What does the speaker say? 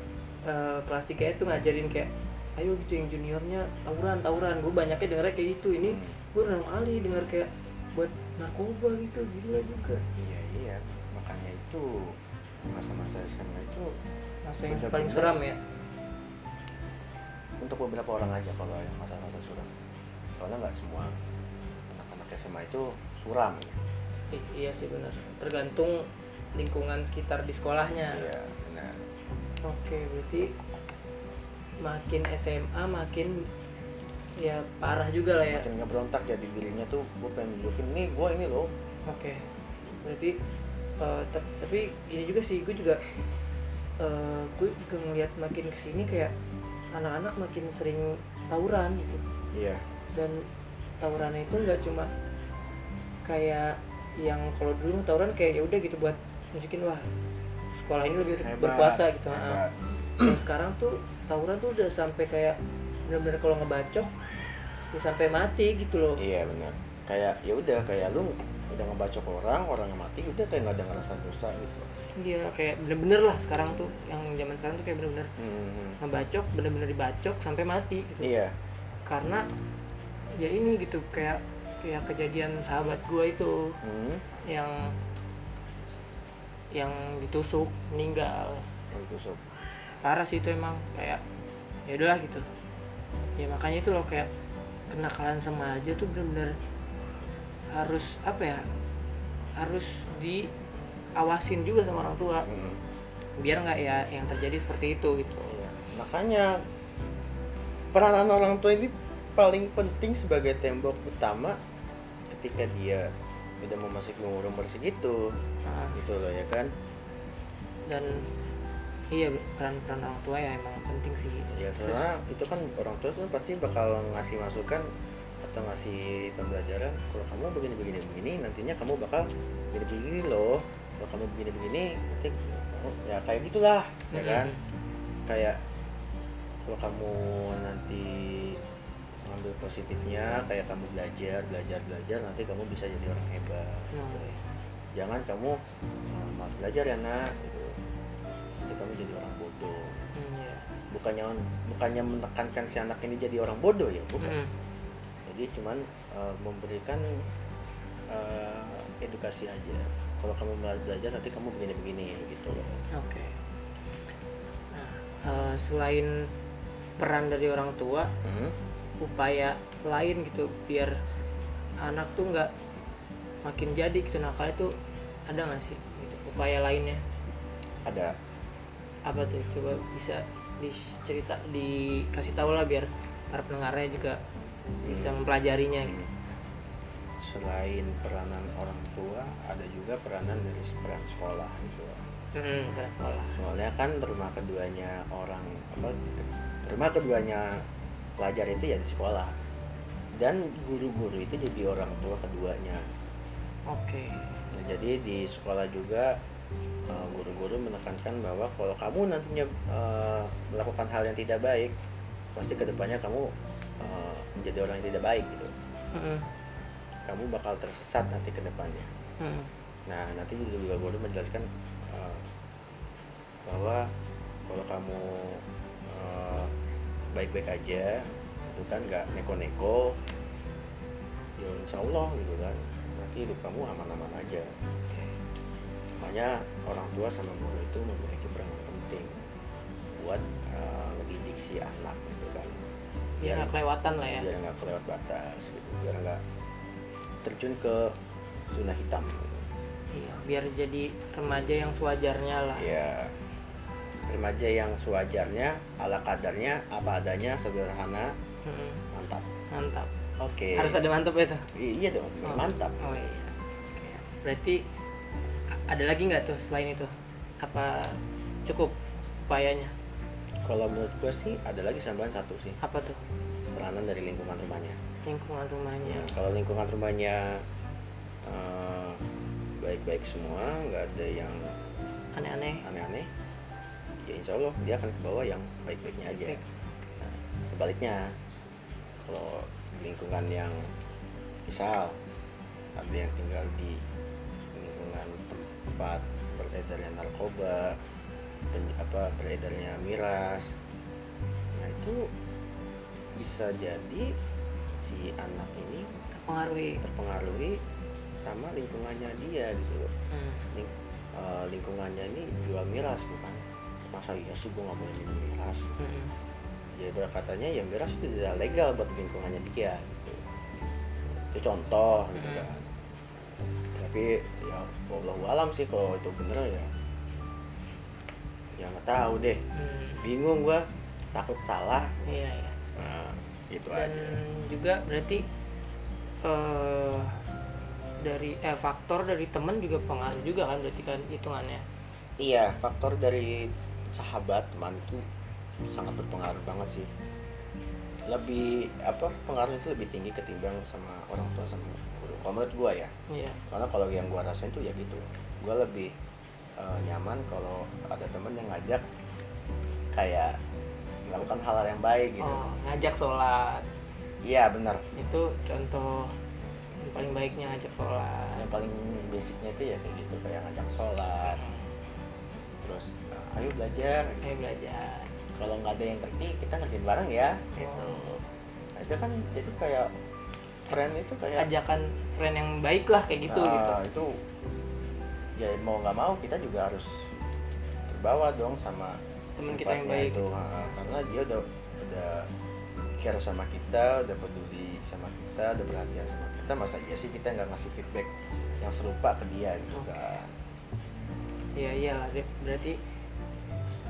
eh kelas 3 itu ngajarin kayak ayo gitu yang juniornya tawuran tawuran gue banyaknya dengernya kayak gitu ini Hmm. gue enam kali denger kayak buat narkoba gitu gila juga Iya iya makanya itu masa-masa SMA itu masa yang Bener-bener. paling seram ya untuk beberapa orang aja kalau yang masa-masa suram. Soalnya nggak semua anak-anak SMA itu suram. ya. I- iya sih benar tergantung lingkungan sekitar di sekolahnya Iya benar. Oke, berarti makin SMA makin ya parah juga lah ya. makin ngebrontak ya di dirinya tuh gue pengen nunjukin nih gue ini loh Oke, berarti eh, tep- tapi gini juga sih, gue juga eh, gue juga ngeliat makin kesini kayak anak-anak makin sering tawuran gitu iya dan tawurannya itu nggak cuma kayak yang kalau dulu tawuran kayak ya udah gitu buat nunjukin wah sekolah ini lebih Hebat. berkuasa gitu ha. Hebat. Kalau sekarang tuh tawuran tuh udah sampai kayak bener-bener kalau ngebacok ya sampai mati gitu loh Iya benar. Kayak ya udah kayak lu udah ngebacok orang, orang mati udah kayak nggak ada ngerasa dosa gitu. iya kayak bener-bener lah sekarang tuh yang zaman sekarang tuh kayak bener-bener Hmm. ngebacok bener-bener dibacok sampai mati gitu Iya. karena ya ini gitu kayak kayak kejadian sahabat gua itu Hmm. yang yang ditusuk meninggal Itu Gitu, sob. parah sih itu emang kayak ya udahlah gitu ya makanya itu loh kayak kenakalan remaja tuh bener-bener harus apa ya harus diawasin juga sama orang tua Hmm. biar nggak ya yang terjadi seperti itu gitu Iya. Makanya peranan orang tua ini paling penting sebagai tembok utama ketika dia udah memasuki umur-umur segitu Nah, gitu loh ya kan dan iya peran-peran orang tua ya emang penting sih ya karena itu kan orang tua tuh pasti bakal ngasih masukan atau ngasih pembelajaran kalau kamu begini begini begini nantinya kamu bakal begini begini loh kalau kamu begini begini nanti kamu- ya kayak gitulah ya Mm-mm. kan kayak kalau kamu nanti ngambil positifnya kayak kamu belajar belajar belajar nanti kamu bisa jadi orang hebat Nah, jangan kamu eh, malas belajar ya nak gitu nanti kamu jadi orang bodoh mm, iya. bukannya bukannya menekankan si anak ini jadi orang bodoh ya bukan Mm. jadi cuman eh, memberikan eh, edukasi aja kalau kamu malas belajar nanti kamu begini-begini gitu loh Oke. Nah, eh, selain peran dari orang tua, Hmm. upaya lain gitu biar anak tuh nggak makin jadi gitu nakal itu ada nggak sih gitu, upaya lainnya? ada Apa tuh? Coba bisa dicerita, dikasih tahu lah biar para pendengarnya juga bisa mempelajarinya. Gitu. Hmm. selain peranan orang tua ada juga peranan dari peran sekolah gitu loh. Hmm, peran sekolah. soalnya kan rumah keduanya orang apa rumah keduanya pelajar itu ya di sekolah dan guru-guru itu jadi orang tua keduanya Oke. Nah, jadi di sekolah juga eh, guru-guru menekankan bahwa kalau kamu nantinya eh, melakukan hal yang tidak baik, pasti kedepannya kamu eh, menjadi orang yang tidak baik gitu. Mm-mm. Kamu bakal tersesat nanti kedepannya. Mm-mm. Nah nanti juga guru menjelaskan eh, bahwa kalau kamu eh, baik-baik aja, itu kan nggak neko-neko, ya insya Allah gitu kan, nanti hidup kamu aman-aman aja. Oke. Makanya orang tua sama guru itu memiliki peran yang penting buat eh, mendidik si anak gitu kan. Biar nggak kelewatan lah ya. biar nggak kelewat batas gitu, biar nggak terjun ke zona hitam. gitu. Iya, biar jadi remaja yang sewajarnya lah. Ya remaja yang sewajarnya, ala kadarnya, apa adanya, sederhana, Mm-mm. mantap. Hmm, Mantap. Oke. Harus ada mantap itu. I- iya dong, Oh. mantap. Oh iya. Oke. Berarti a- ada lagi nggak tuh selain itu? Apa cukup upayanya? Kalau menurut gue sih ada lagi tambahan satu sih Apa tuh peranan dari lingkungan rumahnya. lingkungan rumahnya? Ya, kalau lingkungan rumahnya eh, baik-baik semua, nggak ada yang Aneh-aneh. aneh-aneh, ya insya Allah dia akan ke bawah yang baik-baiknya aja. Baik. Nah, sebaliknya, kalau lingkungan yang misal ada yang tinggal di lingkungan tempat beredarnya narkoba, pen- apa beredarnya miras, nah itu bisa jadi si anak ini Terpengaruhi. terpengaruhi sama lingkungannya dia gitu loh. Hmm. Eh, lingkungannya ini jual miras bukan masa iya sih gue nggak boleh minum miras Mm-mm. ya berkatanya ya miras itu tidak legal buat lingkungannya dia gitu itu contoh gitu Hmm. kan tapi ya Allah alam sih kalau itu bener ya ya nggak tahu deh Hmm. bingung gua takut salah Iya, iya. nah itu Dan aja juga berarti eh dari eh, faktor dari temen juga pengaruh juga kan berarti kan hitungannya. Iya, faktor dari sahabat, teman itu sangat berpengaruh banget sih. Lebih apa pengaruhnya itu lebih tinggi ketimbang sama orang tua sama guru. Kalau menurut gua ya, Iya. karena kalau yang gua rasain tuh ya gitu. Gua lebih eh, nyaman kalau ada temen yang ngajak kayak melakukan hal-hal yang baik gitu Oh, ngajak sholat iya benar itu contoh yang paling baiknya ngajak sholat. yang paling basicnya itu ya kayak gitu kayak ngajak sholat terus eh, ayo belajar Ayo belajar. kalau nggak ada yang ngerti kita ngerjain bareng ya Gitu. Nah, itu kan jadi kayak friend itu kayak Ajakan friend yang baik lah kayak gitu Nah, gitu. itu ya mau nggak mau kita juga harus terbawa dong sama Temen kita yang sifatnya baik itu. Ah, karena dia udah udah care sama kita udah peduli sama kita udah perhatian sama kita masa iya sih kita nggak ngasih feedback yang serupa ke dia gitu Oke. kan Iya iyalah Dep. berarti